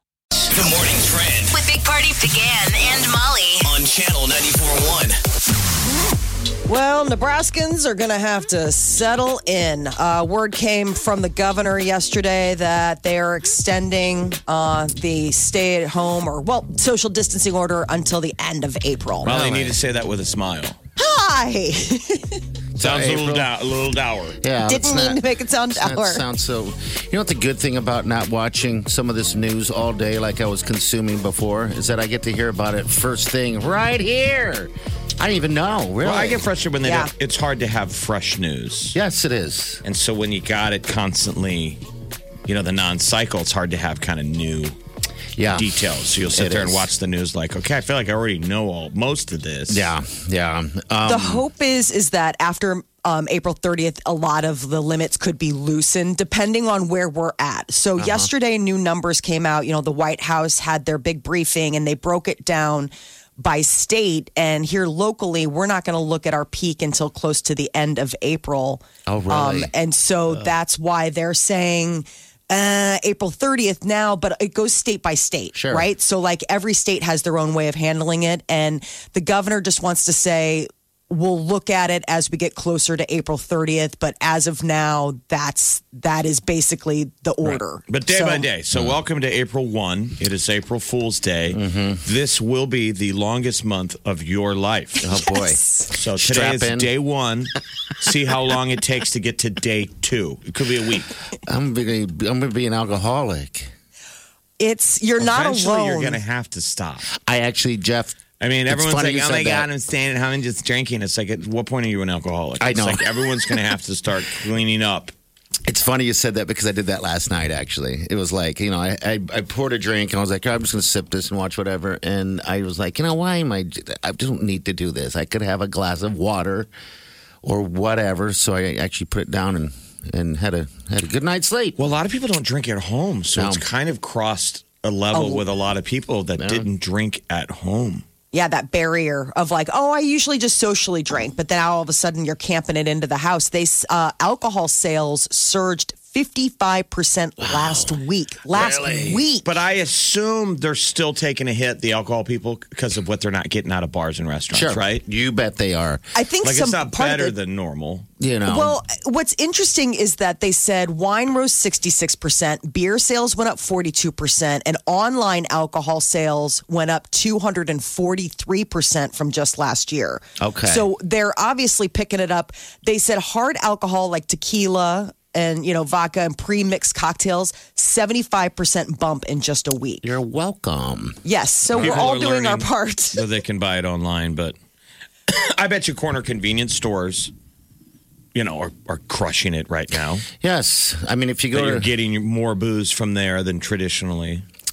The morning trend With Big Party began and Molly. on channel 94.1. Well, Nebraskans are going to have to settle in. Uh, word came from the governor yesterday that they are extending uh, the stay at home or, well, social distancing order until the end of April. Molly need to say that with a smile. Hi! Sounds a little, April. dou- a little dour. Yeah, Didn't let's mean not- to make it sound let's not dour. Sound so. You know what the good thing about not watching some of this news all day like I was consuming before is that I get to hear about it first thing right here. I didn't even know. Really? Well, I get frustrated when they Yeah. don't. It's hard to have fresh news. yes, it is. And so when you got it constantly, you know, the non cycle, it's hard to have kind of new Yeah. details. So you'll sit It there and is. watch the news like, okay, I feel like I already know all most of this. Yeah. Yeah. Um, the hope is is that after um, April 30th, a lot of the limits could be loosened depending on where we're at. So Uh-huh. yesterday, new numbers came out. You know, the White House had their big briefing and they broke it down by state. And here locally, we're not going to look at our peak until close to the end of April. Oh, really? Um, and so that's why they're saying. Uh, April 30th now, but it goes state by state, Sure. right? So, like, every state has their own way of handling it. And the governor just wants to say, we'll look at it as we get closer to April 30th. But as of now, that's that is basically the order. But day So- by day. So, welcome to April 1. It is April Fool's Day. Mm-hmm. This will be the longest month of your life. oh, boy. So, today Strap is in. day one. See how long it takes to get to day two. It could be a week. I'm going to I'm gonna be an alcoholic. It's you're not Eventually, alone. you're going to have to stop. I actually, Jeff. I mean, it's everyone's funny like, you "Oh said my that. god, I'm staying at home and just drinking." It's like, at what point are you an alcoholic? I It's know. like everyone's going to have to start cleaning up. It's funny you said that because I did that last night, actually. It was like, you know, I, I, I poured a drink and I was like, "Oh, I'm just going to sip this and watch whatever. And I was like, you know, why am I, I don't need to do this. I could have a glass of water or whatever. So I actually put it down and, and had a had a good night's sleep. Well, a lot of people don't drink at home, so No. Oh. it's kind of crossed a level with a lot of people that didn't drink at home. yeah, that barrier of like, oh, I usually just socially drink, but then all of a sudden you're camping it into the house. They uh, alcohol sales surged 55% last week. Last week. But I assume they're still taking a hit, the alcohol people, because of what they're not getting out of bars and restaurants, right? You bet they are. I think Like some it's not part of better it- than normal. You Um, know. Well, what's interesting is that they said wine rose 66%, beer sales went up 42%, and online alcohol sales went up 243% from just last year. Okay. So they're obviously picking it up. They said hard alcohol like tequila and, you know, vodka and pre-mixed cocktails, 75% bump in just a week. you're welcome. Yes, so we're People all are doing our learning part. so they can buy it online. But I bet you corner convenience stores, you know, are, are crushing it right now. Yes. I mean, if you that go you're to, getting more booze from there than traditionally.